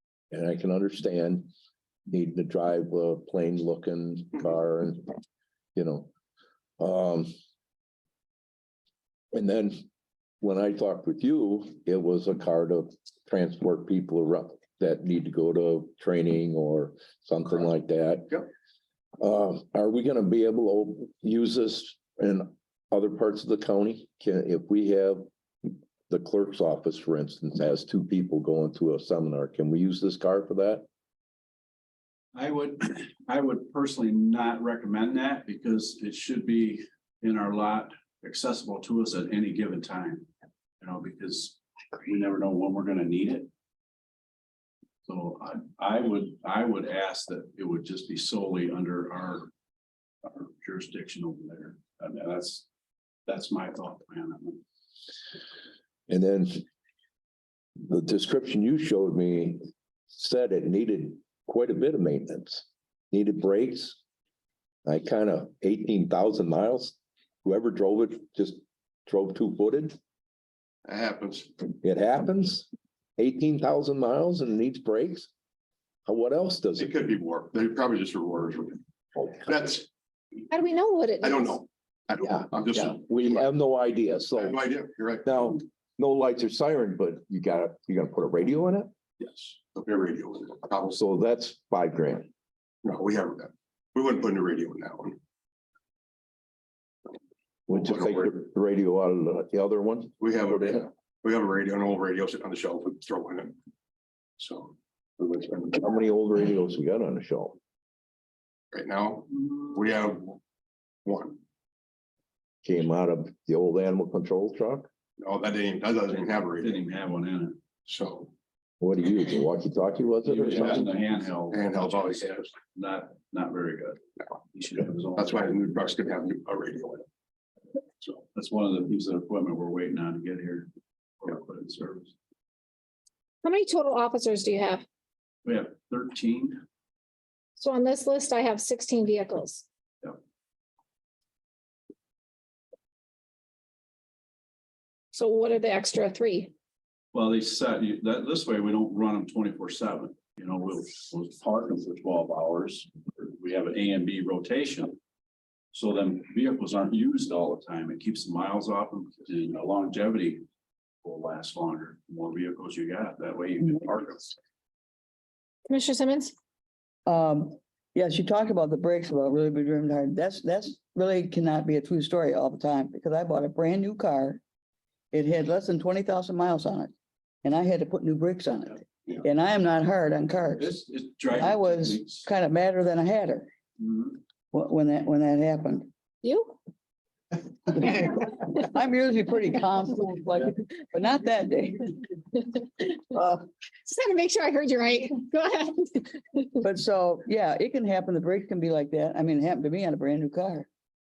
And I can understand needing to drive a plain looking car and, you know, um. And then when I talked with you, it was a car to transport people around that need to go to training or something like that. Yep. Um, are we gonna be able to use this in other parts of the county? Can, if we have the clerk's office, for instance, has two people going to a seminar, can we use this car for that? I would, I would personally not recommend that because it should be in our lot accessible to us at any given time. You know, because we never know when we're gonna need it. So I, I would, I would ask that it would just be solely under our our jurisdiction over there. And that's, that's my thought plan. on it. And then the description you showed me said it needed quite a bit of maintenance, needed brakes. I kind of eighteen thousand miles, whoever drove it just drove two footed, It happens. it happens. Eighteen thousand miles and needs brakes. Uh, What else does It it? could be more. They probably just rewarded. That's, How do we know what it? I don't is? know. I don't, Yeah, know. I'm just, Yeah, I we have no idea, so. have no idea. You're right. Now, no lights or siren, but you gotta, you're gonna put a radio in it, Yes. The radio. Probably, so that's five grand. no, we haven't. done- We wouldn't put in a radio in that one. Would you take the radio out of the- the other one? We have, Put in. a we have a radio, an old radio sitting on the shelf and throw in it. So. we wouldn't spend it. How many old radios we got on the shelf? Right now, we have one. Came out of the old animal control truck? Oh, that didn't, that doesn't even have a Didn't radio. even have one in So What do you, use, a walkie-talkie was it. it He or was something? using the handheld. handhelds always, have. Not, not very good. He should have his own. that's why the new trucks could have a radio in it. So that's one of the pieces of equipment we're waiting on to get here. Or put in service. How many total officers do you have? We have thirteen. So on this list, I have sixteen vehicles. Yep. So what are the extra three? Well, they said you- that this way we don't run them twenty-four seven. You know, we'll, we'll park them for twelve hours. We have an A and B rotation. So then vehicles aren't used all the time. It keeps the miles off them and the longevity will last longer. The More vehicles you got, that way you can park them. Commissioner Simmons? Um, yes, you talked about the brakes about really be driven hard. That's, that's really cannot be a true story all the time because I bought a brand new car. It had less than twenty thousand miles on it and I had to put new brakes on Yeah. it. And I am not hard on cars. This is driving. I was techniques. Kind of madder than a hatter Mhm. wh- when that, when that happened. You? I'm usually pretty calm, like, but not that day. Uh, Just had to make sure I heard you right. Go ahead. But so, yeah, it can happen. The brakes can be like that. I mean, it happened to me on a brand new car.